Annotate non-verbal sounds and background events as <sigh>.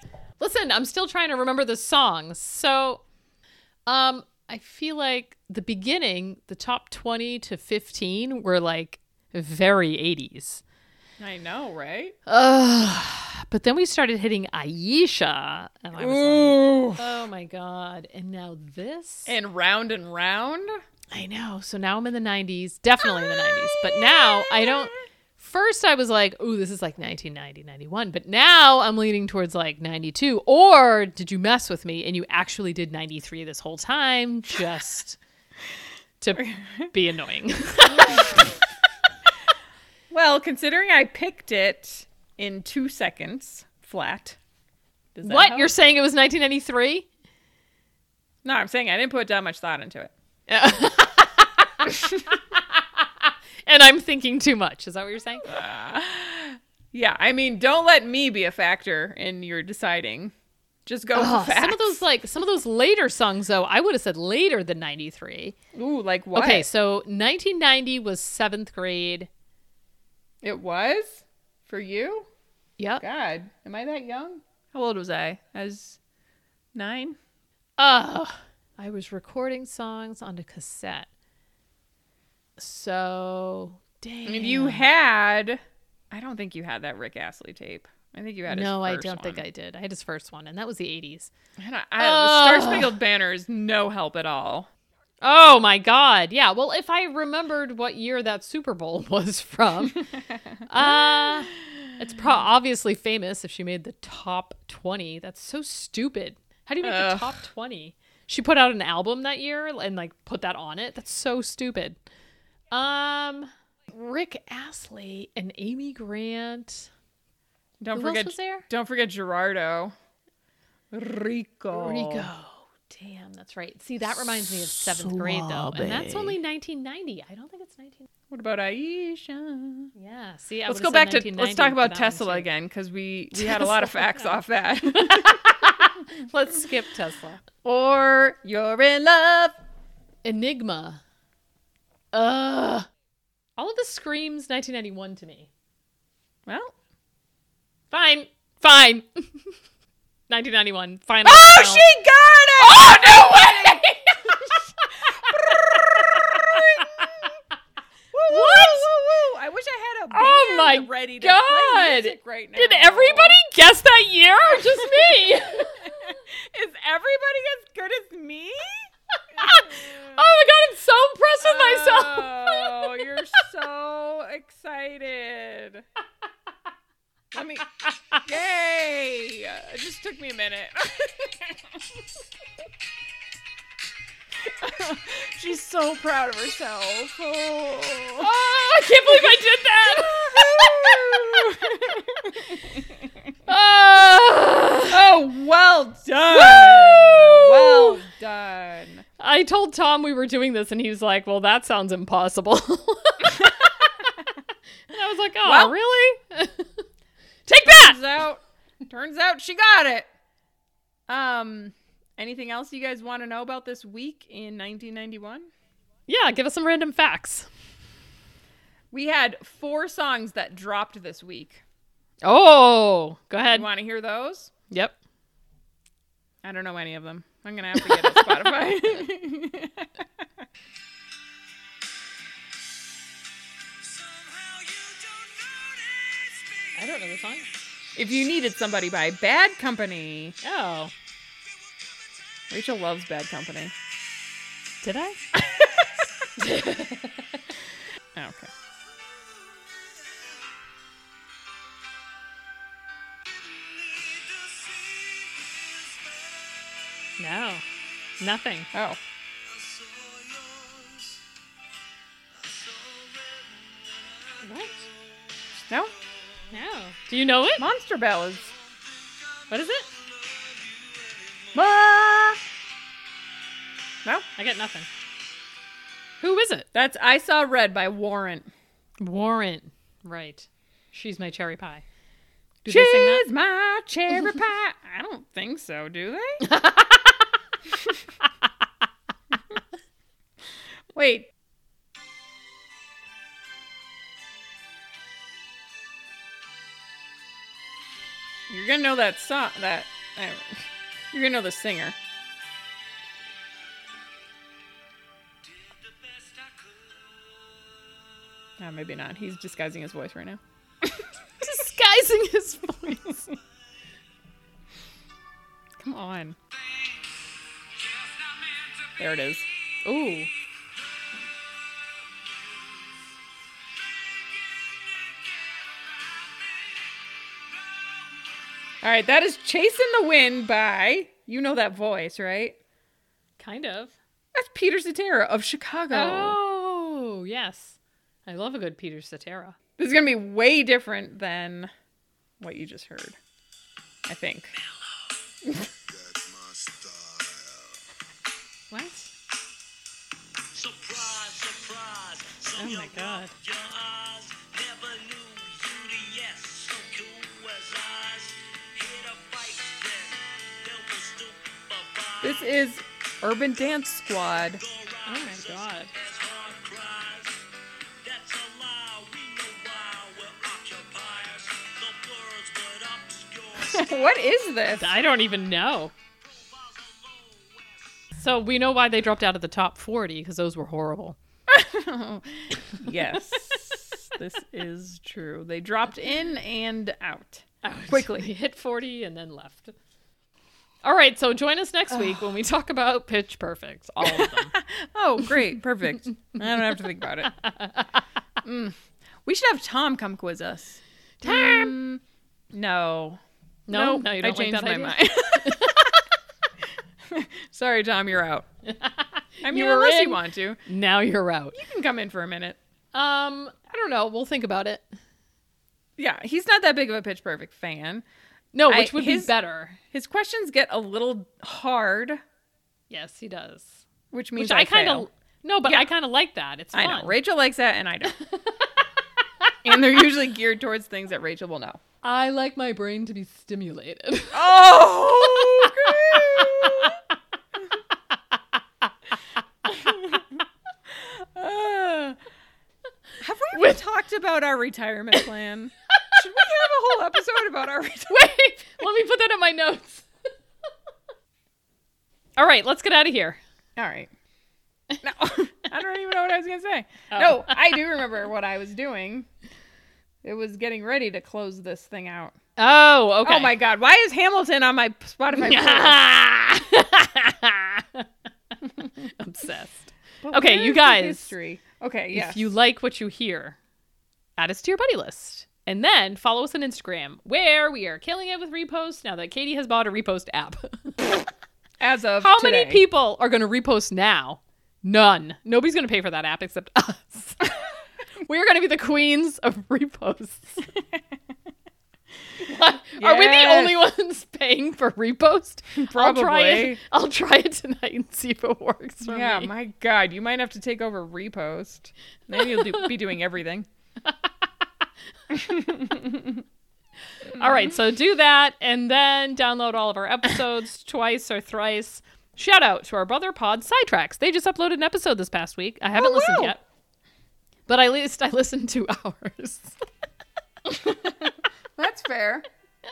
listen, I'm still trying to remember the songs. So, um, I feel like the beginning, the top 20 to 15 were like very 80s. I know, right? Ugh. But then we started hitting Aisha, and I was like, Ooh. "Oh my god!" And now this, And round and round. I know. So now I'm in the 90s, definitely in the 90s. But now I don't. First, I was like, ooh, this is like 1990, 91. But now I'm leaning towards like 92. Or did you mess with me and you actually did 93 this whole time just <laughs> to be annoying? Well, considering I picked it in two seconds flat. Does that what? help? You're saying it was 1993? No, I'm saying I didn't put that much thought into it. <laughs> And I'm thinking too much. Is that what you're saying? Yeah, I mean, don't let me be a factor in your deciding. Just go. with Ugh, Oh, facts. some of those like some of those later songs though, I would have said later than 93. Ooh, like what? Okay, so 1990 was 7th grade. It was for you. Yep. God, am I that young? How old was I? I was nine. Oh, I was recording songs on a cassette. So, dang. And you had. I don't think you had that Rick Astley tape. I think you had. His no, I first don't think one. I did. I had his first one, and that was the 80s. And I, I, the Star Ugh. Spangled Banner is no help at all. Oh my God. Yeah. Well, if I remembered what year that Super Bowl <laughs> was <laughs> from, uh, it's pro- obviously famous if she made the top 20. That's so stupid. How do you make the Ugh. top 20? She put out an album that year and like put that on it. That's so stupid. Um, Rick Astley and Amy Grant. Don't Who forget. else was there? Don't forget Gerardo. Rico. Rico. Damn, that's right. See, that reminds me of seventh grade though, and that's only 1990. I don't think it's 19. What about Aisha? Yeah. See, I Let's would've go said back to 1990 let's talk for about that one, Tesla too. again because we <laughs> we had a lot of facts off that. Let's skip Tesla. or you're in love. Enigma. Ugh. All of this screams 1991 to me. Well, Fine. Fine. <laughs> 1991. Fine. oh, I'll- she got it. Oh no way! Woo, <laughs> What? woo, Woo, woo, woo. I wish I had a band Oh my ready to God. play music right now. Did everybody guess that year or Oh, just me? <laughs> <laughs> Is everybody as good as me? oh my god, I'm so impressed with myself. Oh, you're so excited. <laughs> It just took me a minute. <laughs> She's so proud of herself. Oh. Oh, I <laughs> can't believe I did that. <laughs> Ah. <laughs> oh, well done. Woo! Well done. I told Tom we were doing this, and he was like, "Well, that sounds impossible." <laughs> and I was like, "Oh, Well- really? <laughs> Take that!" Turns out, turns out she got it. Um, anything else you guys want to know about this week in 1991? Yeah, give us some random facts. We had four songs that dropped this week. Oh, go ahead. You want to hear those? Yep. I don't know any of them. I'm gonna have to get a Spotify. I don't know the song. if you needed somebody by Bad Company, Oh, Rachel loves Bad Company. did <laughs> I? Oh, okay. No, nothing. Oh, What? no, No. Do you know it? Monster Ballads. What is it? Ma- No, I get nothing. Who is it? that's I Saw Red by Warrant. Warren. Right. She's my cherry pie. Do She's they sing that? my cherry pie. <laughs> I don't think so, do <laughs> they? Wait. You're gonna know that song. That I- you're gonna know the singer. Oh, maybe not. He's disguising his voice right now. Disguising his <laughs> voice. Come on. There it is. Ooh. All right, that is Chasing the Wind by, you know that voice, right? Kind of. That's Peter Cetera of Chicago. Oh, yes. I love a good Peter Cetera. This is going to be way different than what you just heard, I think. What? Surprise, surprise. Oh my god. Your eyes never knew you the yes, so cool as eyes. Hit a bike then, there was stupefied. This is Urban Dance Squad. <laughs> Oh my god. As hard cries, that's a lie. <laughs> We know why we're occupiers. The words would obscure. what is this? I don't even know. So we know why they dropped out of the top 40 because those were horrible. yes, this is true. They dropped in and out. Quickly. hit 40 and then left. All right, so join us next week <sighs> when we talk about Pitch Perfect. All of <laughs> them. Oh, great. Perfect. I don't have to think about <laughs> it. Mm. We should have Tom come quiz us. Tom! No. No, Nope, no, you don't I changed like that my idea? <laughs> mind. Sorry, Tom, you're out. I mean, were unless in. you want to. You Now you're out. can come in for a minute. Um, I don't know. We'll think about it. Yeah, he's not that big of a Pitch Perfect fan. No, I- which would his- be better. His questions get a little hard, Yes, he does. which Which means I kind of no, but Yeah. I kind of like that. It's fun. I know. Rachel likes that, and <laughs> I don't. and they're usually geared towards things that Rachel will know. I like my brain to be <laughs> stimulated. Oh, Uh, have we ever talked about our retirement <laughs> plan? Should we have a whole episode about our retirement? Wait, let me put that in my notes. <laughs> All right, let's get out of here. <laughs> All right. No, I don't even know what I was gonna say. Oh. No, I do remember what I was doing. It was getting ready to close this thing out. Oh, okay. Oh my god, why is Hamilton on my <laughs> Spotify? playlist? <laughs> Obsessed. But Okay, where you is the guys, History. Okay, yeah. If you like what you hear, add us to your buddy list. And then follow us on Instagram, where we are killing it with reposts now that Katie has bought a repost app. <laughs> As of How today. many people are going to repost now? None. Nobody's going to pay for that app except <laughs> us. We're going to be the queens of <laughs> reposts. Are we the Yes. only ones paying for repost? I'll try it. Probably. I'll try it tonight and see if it works for Yeah, me. my God, you might have to take over repost. Maybe you'll do, be doing everything. All right, so do that and then download all of our <laughs> episodes twice or thrice. Shout out to our brother pod Sidetracks. They just uploaded an episode this past week. I haven't Oh, listened wow. yet. But at least I listened to <laughs> ours. <laughs> That's fair.